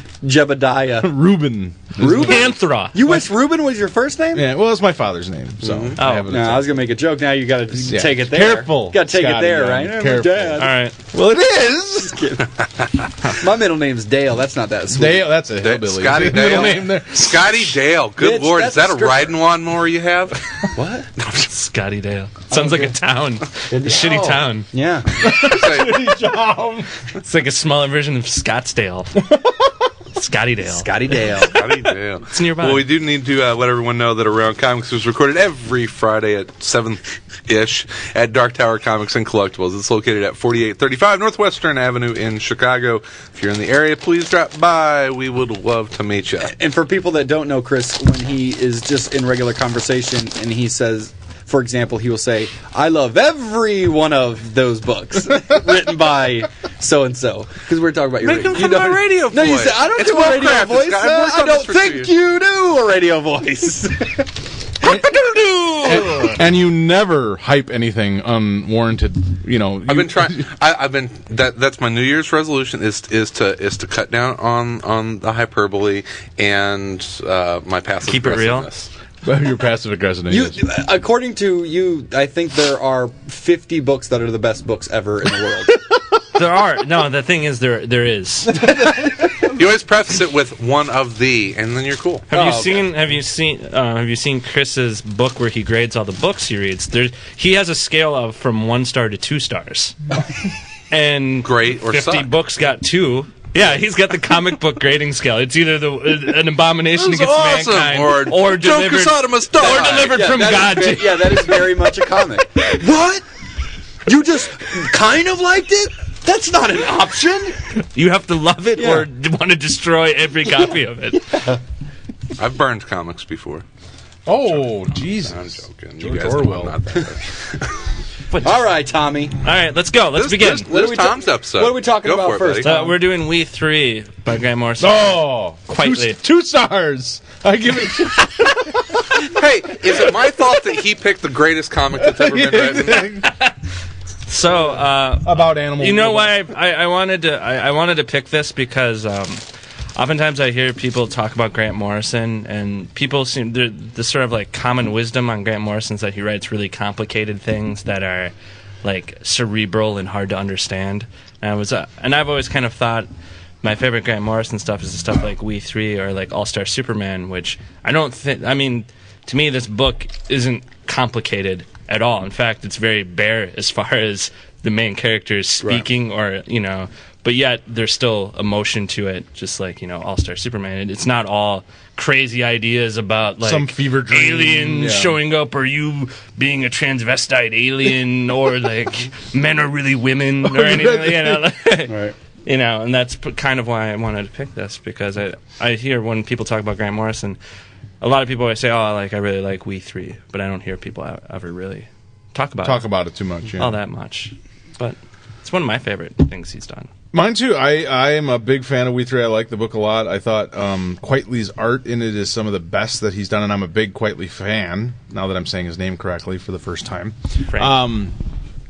Jebediah. Reuben. Reuben. Panthera. You wish Reuben was your first name? Yeah. Well, it's my father's name. So. I Oh. have it. No, I was gonna make a joke. Now you gotta Yeah. take it there. Careful, Gotta take it Scotty, there, yeah, right? Eh, my careful. all dad. right. well, it is. My middle name's Dale. That's not that sweet. Dale. That's a Da- hillbilly. Scotty Middle Dale. name there. Scotty Dale. Good Bitch, lord, is that's that a a stripper. riding lawnmower you have? What? Scotty Dale. Sounds like a town. A shitty town. Yeah. Say, It's like a smaller version of Scottsdale. Scotty Dale. Scotty Dale. Scotty Dale. It's nearby. Well, we do need to uh, let everyone know that Around Comics is recorded every Friday at seven ish at Dark Tower Comics and Collectibles. It's located at forty eight thirty five Northwestern Avenue in Chicago. If you're in the area, please drop by. We would love to meet you. and for people that don't know Chris, when he is just in regular conversation and he says, for example, he will say, "I love every one of those books written by so and so," because we're talking about your Make him you come know- by radio No, you voice. say, "I don't It's do a radio well-crafted, voice. Scott. I've uh, worked I on this don't for think two you do a radio voice." and you never hype anything unwarranted. You know, I've been trying. I've been that. That's my New Year's resolution is is to is to cut down on on the hyperbole and uh, my passive Keep it real. aggressiveness. You're passive aggressive. You, yes. according to you, I think there are 50 books that are the best books ever in the world. There are no. The thing is, there there is. Have You always preface it with one of the, and then you're cool. Oh, you okay. seen? Have you seen? Uh, have you seen Chris's book where he grades all the books he reads? There, he has a scale of from one star to two stars, and Great or fifty suck. books got two. Yeah, he's got the comic book grading scale. It's either the uh, an abomination This is against awesome, mankind, or, delivered, Joe Quesada must or die. delivered Yeah, from that is God. ve- yeah, that is very much a comic. what? You just kind of liked it? That's not an option. You have to love it Yeah. or want to destroy every copy of it. I've burned comics before. oh I'm Jesus! joking. George you guys Orwell. know I'm not that. bad. All right, Tommy. All right, let's go. Let's This- begin. this- What are this we ta- Tom's episode. what are we talking Go about for it, first? buddy. Uh, we're doing We Three by Grant Morrison. Oh, Quietly. two, two stars. I give it. hey, is it my fault that he picked the greatest comic that's ever been written? So, uh, about animals. you know why I, I, I wanted to I, I wanted to pick this because um, oftentimes I hear people talk about Grant Morrison, and people seem the the sort of like common wisdom on Grant Morrison is that he writes really complicated things that are like cerebral and hard to understand. And I was, uh, and I've always kind of thought my favorite Grant Morrison stuff is the stuff like We Three or like All Star Superman, which I don't think. I mean, to me, this book isn't complicated at all. In fact, it's very bare as far as the main characters speaking or you know, but yet there's still emotion to it. Just like you know, All Star Superman, It- it's not all crazy ideas about like Some fever dream, alien yeah. showing up or you being a transvestite alien or like men are really women or anything. You know, like- Right. you know, and that's p- kind of why I wanted to pick this because I I hear when people talk about Grant Morrison, a lot of people always say, "Oh, like I really like We Three," but I don't hear people e- ever really talk about Talk it about it too much. Yeah. all that much. But it's one of my favorite things he's done. Mine too. I, I am a big fan of We Three. I like the book a lot. I thought um, Quitely's art in it is some of the best that he's done, and I'm a big Quitely fan. Now that I'm saying his name correctly for the first time, Frank. um,